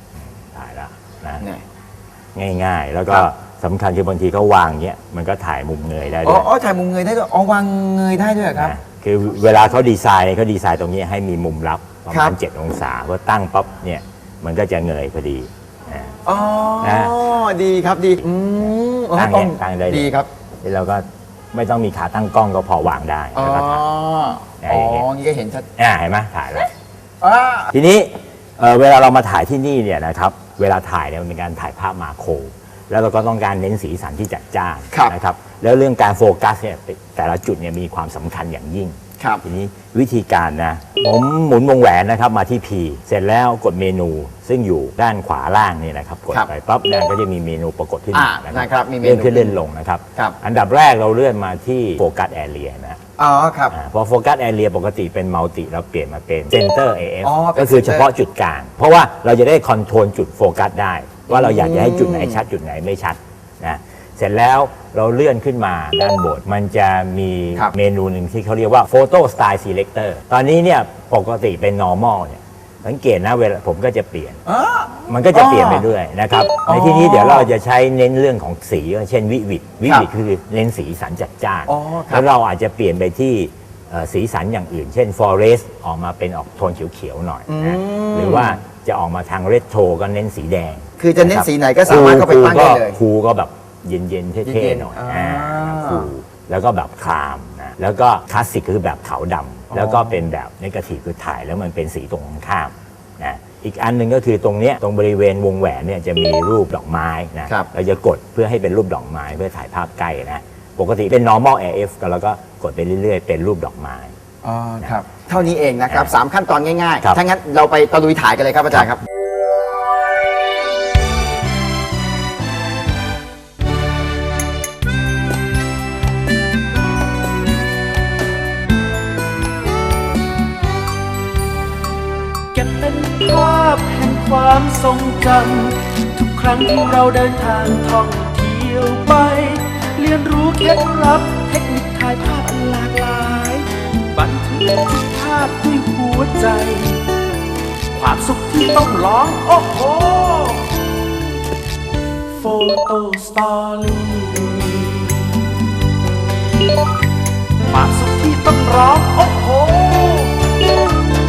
ถ่ายแล้วนะเนี่ยง่ายๆ แล้วก็ครับสำคัญคือบางทีเขาวางเงี้ยมันก็ถ่ายมุมเงยได้อ๋ด้อวยอ๋อถ่ายมุมเงยได้ด้วยอ๋อวางเงยได้ด้วยเหรอครับนะคือเวลาเขาดีไซน์เนี่ยเขาดีไซน์ตรงนี้ให้มีมุมลับประครัมาณบเจ็ดองศาเพราะตั้งปั๊บเนี่ย มันก็จะเงยพอดีนะอ๋อนะดีครับดี อืมอ๋อตั้งกล้องเนี่ยตั้งได้เลย ดีครับ แล้วก็ไม่ต้องมีขาตั้งกล้องก็พอวางได้อ๋อ แล้วก็ถ่ายอ๋อ อย่างเงี้ย นี่ก็เห็นชัดอ่าเห็นไหมถ่ายแล้ว อ่าทีนี้เอ่อเวลาเรามาถ่ายที่นี่เนี่ยนะครับ เวลาถ่ายเนี่ยมันเป็นการถ่ายภาพมาโคร แล้วเราก็ต้องการเน้นสีสันที่จัดจ้านครับนะครับ แล้วเรื่องการโฟกัสเนี่ยแต่ละจุดเนี่ยมีความสำคัญอย่างยิ่ง ครับทีนี้วิธีการนะผมหมุนวงแหวนนะครับมาที่ P เสร็จแล้วกดเมนูซึ่งอยู่ด้านขวาล่างนี่นะครับกดครับไปปั๊บเนี่ยก็จะมีเมนูปรากฏขึ้นมาอ่านะครับมีเมนูเลื่อนขึ้นเลื่อนลงนะครับ ครับ อันดับแรกเราเลื่อนมาที่โฟกัสแอเรียนะ อ๋อครับอาพอโฟกัสแอเรียปกติเป็นมัลติเราเปลี่ยนมาเป็นเซนเตอร์ AF อ๋อเป็นก็คือ center เฉพาะจุดกลาง เพราะว่าเราจะได้คอนโทรลจุดโฟกัสได้ ว่าเราอยากจะให้จุดไหนชัดจุดไหนไม่ชัดนะเส ร็จแล้วเราเลื่อนขึ้นมาด้านบนมันจะมีครับ เมนูหนึ่งที่เขาเรียกว่า Photo Style Selector ตอนนี้เนี่ยปกติเป็น normal เนี่ยสังเกตนะเวลาผมก็จะเปลี่ยน อ๋อ มันก็จะเปลี่ยนไปเรื่อยนะครับอ๋อในที่นี้เดี๋ยวเราจะใช้เน้นเรื่องของสี เช่นวิวิดวิวิดครับคือเน้นสีสันจัดจ้านอ๋อครับ แล้วเราอาจจะเปลี่ยนไปที่เอ่อสีสันอย่างอื่น เช่น forest ออกมาเป็นออกโทนเขียวๆหน่อยนะอืมหรือว่าจะออกมาทางเรดโทก็เน้นสีแดงคือจะเน้นสีไหนก็สามารถเข้าไปตั้งได้เลย ครูก็แบบ เย็นๆเท่เย็นๆๆหน่อยอ่าอ่าครูแล้วก็แบบคลามนะแล้วก็คลาสสิกคือแบบขาวดำแล้วก็เป็นแบบนกาทีฟคือถ่ายแล้วมันเป็นสีตรงข้ามนะอีกอันหนึ่งก็คือตรงเนี้ยตรงบริเวณวงแหวนเนี่ยจะมีรูปดอกไม้นะครับเราจะกดเพื่อให้เป็นรูปดอกไม้เพื่อถ่ายภาพใกล้นะปกติเป็น normal AF ก็แล้วก็กดไปเรื่อยๆ เป็นรูปดอกไม้อ๋อครับ เท่านี้เองนะครับสามขั้นตอนง่ายครับๆถ้างั้นเราไปตะลุยถ่ายกันเลยครับอาจารย์ครับ เป็นภาพแห่งความทรงจำทุกครั้งที่เราเดินทางท่องเที่ยวไป เรียนรู้เคล็ดลับเทคนิคถ่ายภาพอันหลากหลายบันทึกทุกภาพด้วยหัวใจ ความสุขที่ต้องร้องโอ้โหโฟโต้สตอรี่ความสุขที่ต้องร้อง